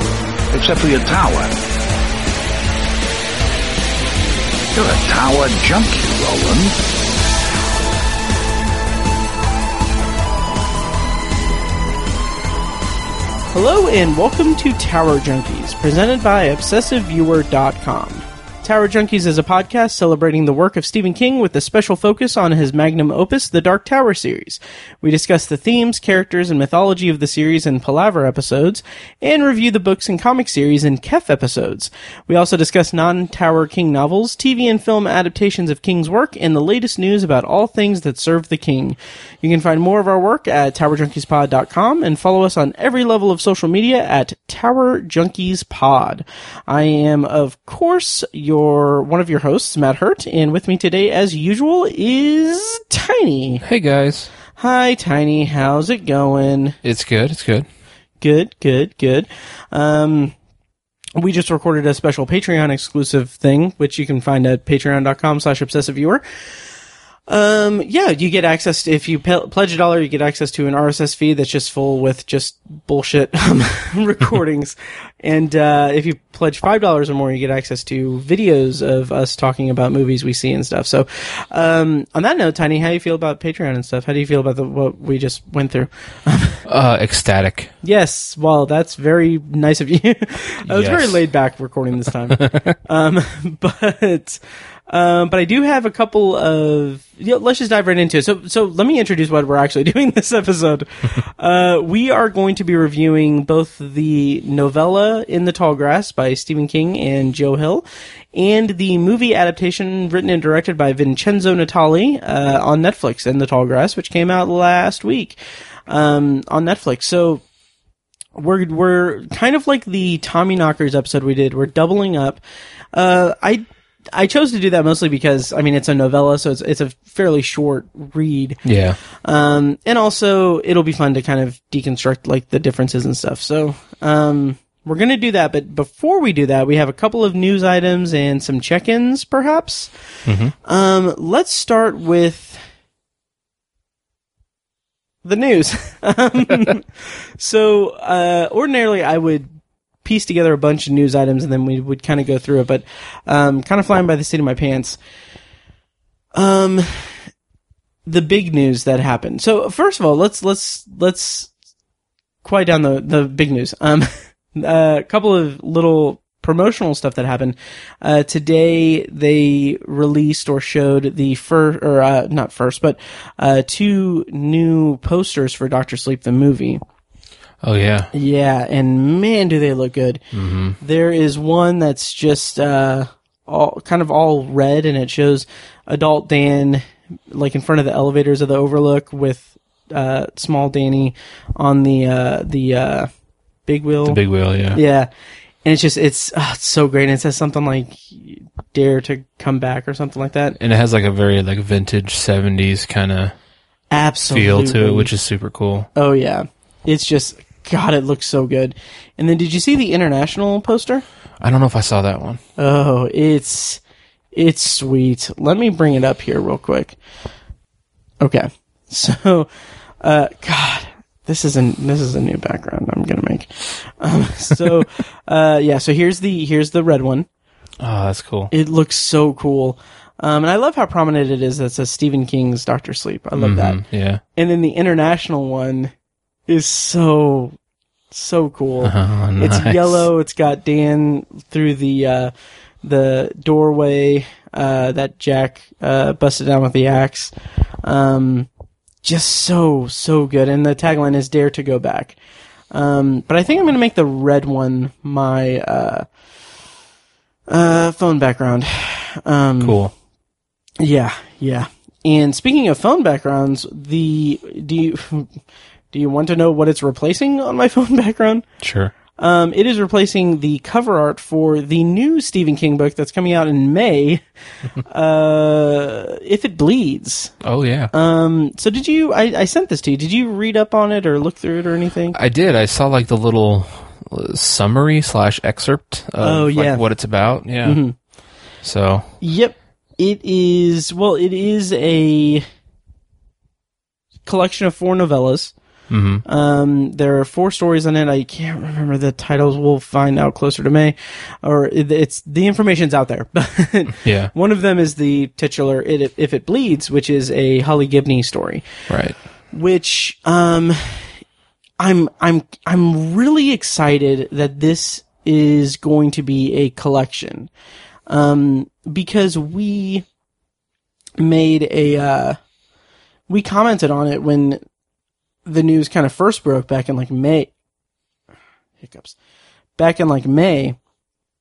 Except for your tower. You're a tower junkie, Roland. Hello and welcome to Tower Junkies, presented by ObsessiveViewer.com. Tower Junkies is a podcast celebrating the work of Stephen King with a special focus on his magnum opus, the Dark Tower series. We discuss the themes, characters, and mythology of the series in Palaver episodes, and review the books and comic series in Khef episodes. We also discuss non-Tower King novels, TV and film adaptations of King's work, and the latest news about all things that serve the King. You can find more of our work at TowerJunkiesPod.com and follow us on every level of social media at Tower Junkies Pod. I am, of course, your one of your hosts, Matt Hurt, and with me today, as usual, is Tiny. Hey guys, Hi, Tiny. How's it going? it's good. It's good. Good, good, good. Um, we just recorded a special Patreon exclusive thing, which you can find at patreon.com slash obsessive viewer. Um, yeah, you get access to, if you pe- pledge a dollar, you get access to an RSS feed that's just full with just bullshit um, recordings. and, uh, if you pledge $5 or more, you get access to videos of us talking about movies we see and stuff. So, um, on that note, Tiny, how do you feel about Patreon and stuff? How do you feel about the, what we just went through? Uh, ecstatic. Yes, well, that's very nice of you. I was Yes. very laid back recording this time, um, but um, but I do have a couple of. Yeah, let's just dive right into it. So, so let me introduce what we're actually doing this episode. uh, we are going to be reviewing both the novella "In the Tall Grass" by Stephen King and Joe Hill, and the movie adaptation written and directed by Vincenzo Natali uh, on Netflix, "In the Tall Grass," which came out last week um, on Netflix. So we're we're kind of like the Tommyknockers episode we did. We're doubling up. Uh, I I chose to do that mostly because I mean it's a novella, so it's it's a fairly short read. Yeah. Um, and also it'll be fun to kind of deconstruct like the differences and stuff. So um, we're gonna do that, but before we do that, we have a couple of news items and some check-ins, perhaps. Um, let's start with the news. um, so, uh, ordinarily I would piece together a bunch of news items and then we would kind of go through it, but, um, kind of flying by the seat of my pants. Um, the big news that happened. So, first of all, let's, let's, let's quiet down the, the big news. Um, a couple of little promotional stuff that happened. Uh, today they released or showed the first, or uh, not first, but uh, two new posters for Doctor Sleep the movie. Oh yeah. Yeah, and man, do they look good. There is one that's just uh, all kind of all red, and it shows adult Dan like in front of the elevators of the Overlook with uh, small Danny on the uh, the uh, big wheel. The big wheel. Yeah. Yeah. And it's just it's, uh, it's so great. And it says something like "Dare to come back" or something like that. And it has like a very like vintage '70s kind of feel to it, which is super cool. oh yeah, it's just God. It looks so good. And then did you see the international poster? I don't know if I saw that one. Oh, it's it's sweet. Let me bring it up here real quick. Okay, so uh, God, this is a this is a new background I'm gonna make. Um, so uh, yeah, so here's the here's the red one. Oh, that's cool. It looks so cool. Um, and I love how prominent it is that says Stephen King's Doctor Sleep. I love that. Mhm, Yeah. And then the international one is so, so cool. Oh, It's yellow. It's got Dan through the, uh, the doorway, uh, that Jack, uh, busted down with the axe. Um, just so, so good. And the tagline is dare to go back. Um, but I think I'm going to make the red one my, uh, uh, phone background. Um, Cool. yeah, yeah. And speaking of phone backgrounds, the do you do you want to know what it's replacing on my phone background? Sure. Um, it is replacing the cover art for the new Stephen King book that's coming out in May. uh, if it bleeds. Oh yeah. Um, so did you? I, I sent this to you. Did you read up on it or look through it or anything? I did. I saw like the little uh, summary slash excerpt of Oh, like, yeah. what it's about. Yeah. Mm-hmm. So Yep. It is, well, it is a collection of four novellas. Um, there are four stories on it. I can't remember the titles. We'll find out closer to May, or it- it's the information's out there. But Yeah. one of them is the titular "It If It Bleeds," which is a Holly Gibney story Right. which um I'm I'm I'm really excited that this is going to be a collection. Um because we made a uh we commented on it when the news kind of first broke back in like May hiccups. Back in like May